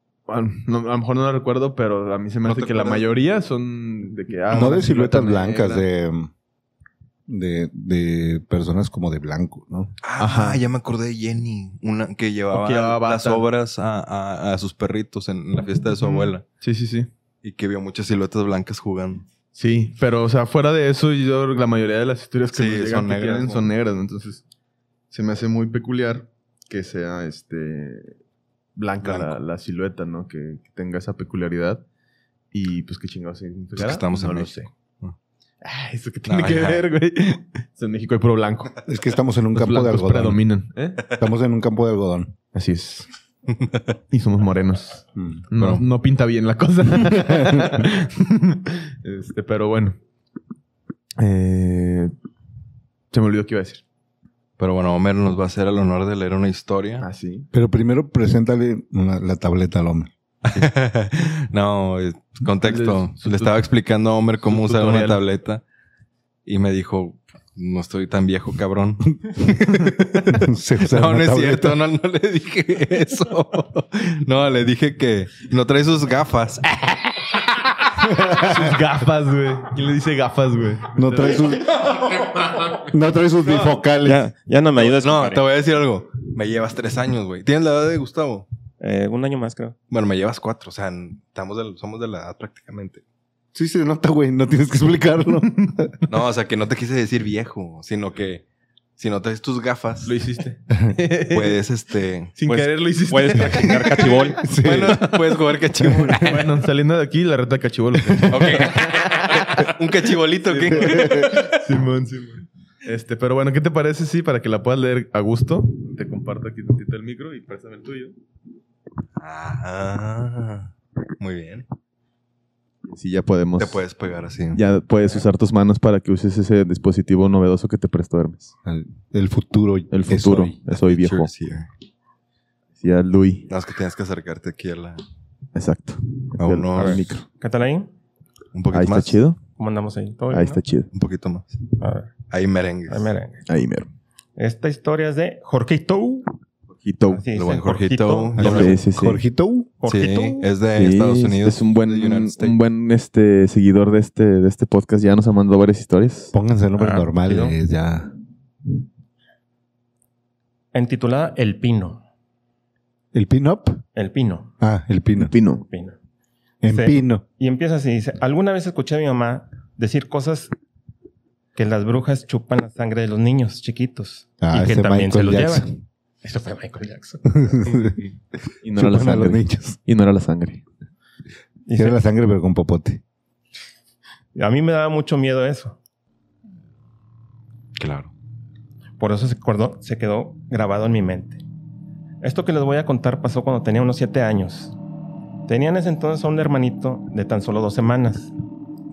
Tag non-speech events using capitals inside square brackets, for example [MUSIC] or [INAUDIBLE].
Bueno, Ah, no, a lo mejor no la recuerdo, pero a mí se me ¿No hace te que la acuerdas? mayoría son de que... ah, no una de silueta siluetas blancas, negra. de, de, de personas como de blanco, ¿no? Ah, Ajá. ya me acordé de Jenny, una que llevaba, que llevaba las bata. obras a, a- a sus perritos en la fiesta de su Ujú. abuela Sí, sí, sí. y que vio muchas siluetas blancas jugando. Sí, pero o sea, fuera de eso, yo la mayoría de las historias que Sí, nos llegan son que negras, tienen ¿no? son negras, ¿no? entonces se me hace muy peculiar que sea este blanca la, Blanco. la silueta, ¿no? Que, que tenga esa peculiaridad. Y pues qué chingados significará? que estamos no en lo México. sé. Ah. Ay, eso que tiene No, que ya. ver, güey. [LAUGHS] O sea, en México hay puro blanco. Es que estamos en un Los campo de blancos algodón. predominan. ¿eh? Estamos en un campo de algodón. Así es. Y somos morenos. Mm. No, Pero- no pinta bien la cosa. [LAUGHS] este, pero bueno. Eh, se me olvidó qué iba a decir. Pero bueno, Homer nos va a hacer el honor de leer una historia. Ah, sí. Pero primero preséntale una- la tableta al hombre. [LAUGHS] [LAUGHS] no, es- contexto. Le- su- Le estaba explicando a Homer cómo su usar una tutorial. tableta y me dijo, no estoy tan viejo, [LAUGHS] cabrón. Se usa No, una no es tableta. cierto, no, no le dije eso. [LAUGHS] No, le dije que no trae sus gafas. Sus gafas, güey. ¿Quién le dice gafas, güey? No trae sus, no trae sus bifocales. Ya, ya no me ayudas. No, eh. compadre. te voy a decir algo. Me llevas tres años, güey. ¿Tienes la edad de Gustavo? Eh, un año más, creo. Bueno, me llevas cuatro. O sea, estamos de- somos de la edad prácticamente. Sí se nota, güey. No tienes que explicarlo. No, o sea, que no te quise decir viejo, sino que si no traes tus gafas, Lo hiciste. puedes este... Sin pues- querer lo hiciste. [LAUGHS] Puedes practicar cachibol. Sí. Bueno, puedes jugar cachibol. bueno, saliendo de aquí, la reta de [LAUGHS] cachibolo. Ok. [LAUGHS] Un cachibolito, ¿qué? Simón, Simón. Este, pero bueno, ¿qué te parece, sí, para que la puedas leer a gusto? Te comparto aquí tantito el micro y préstame el tuyo. Ah, muy bien. Sí, ya podemos. Te puedes pegar así. Ya puedes usar tus manos para que uses ese dispositivo novedoso que te prestó Hermes. El, el futuro. El es futuro. hoy. Es hoy viejo. Pictures here. Sí, a Louis. No, es que tienes que acercarte aquí a la... Exacto. A Al- unos- al micro. ¿Qué tal ahí? Un poquito Ahí está más. chido. ¿Cómo andamos ahí? ¿Todo bien, Ahí no? está chido. Un poquito más. A ver, Ahí merengues. ahí miren. Ahí mero. Esta historia es de Jorgito. Hito. Así El dice, buen Jorgito. Jorgito. Ya me- Sí, sí, sí. Jorgito. Jorgito. Sí, es de Sí, Estados Unidos. Es un buen, de United States. un buen este, seguidor de este, de este podcast. Ya nos ha mandado varias historias. Pónganse nombres Ah, [LAUGHS] normales. Ya. Entitulada El Pino. ¿El pin-up? El Pino. Ah, el pino. Pino. Pino. En Sí. pino. Y empieza así, dice, alguna vez escuché a mi mamá decir cosas que las brujas chupan la sangre de los niños chiquitos Ah, y que ese también Michael se los Jackson. llevan. Eso fue Michael Jackson. Y [LAUGHS] no, era la Chupan a los sangre. niños. y no era la sangre. Dice, Era la sangre, pero con popote. a mí me daba mucho miedo eso. Claro. Por eso se, acordó- se quedó grabado en mi mente. Esto que les voy a contar pasó cuando tenía unos siete años. Tenía en ese entonces a un hermanito de tan solo dos semanas.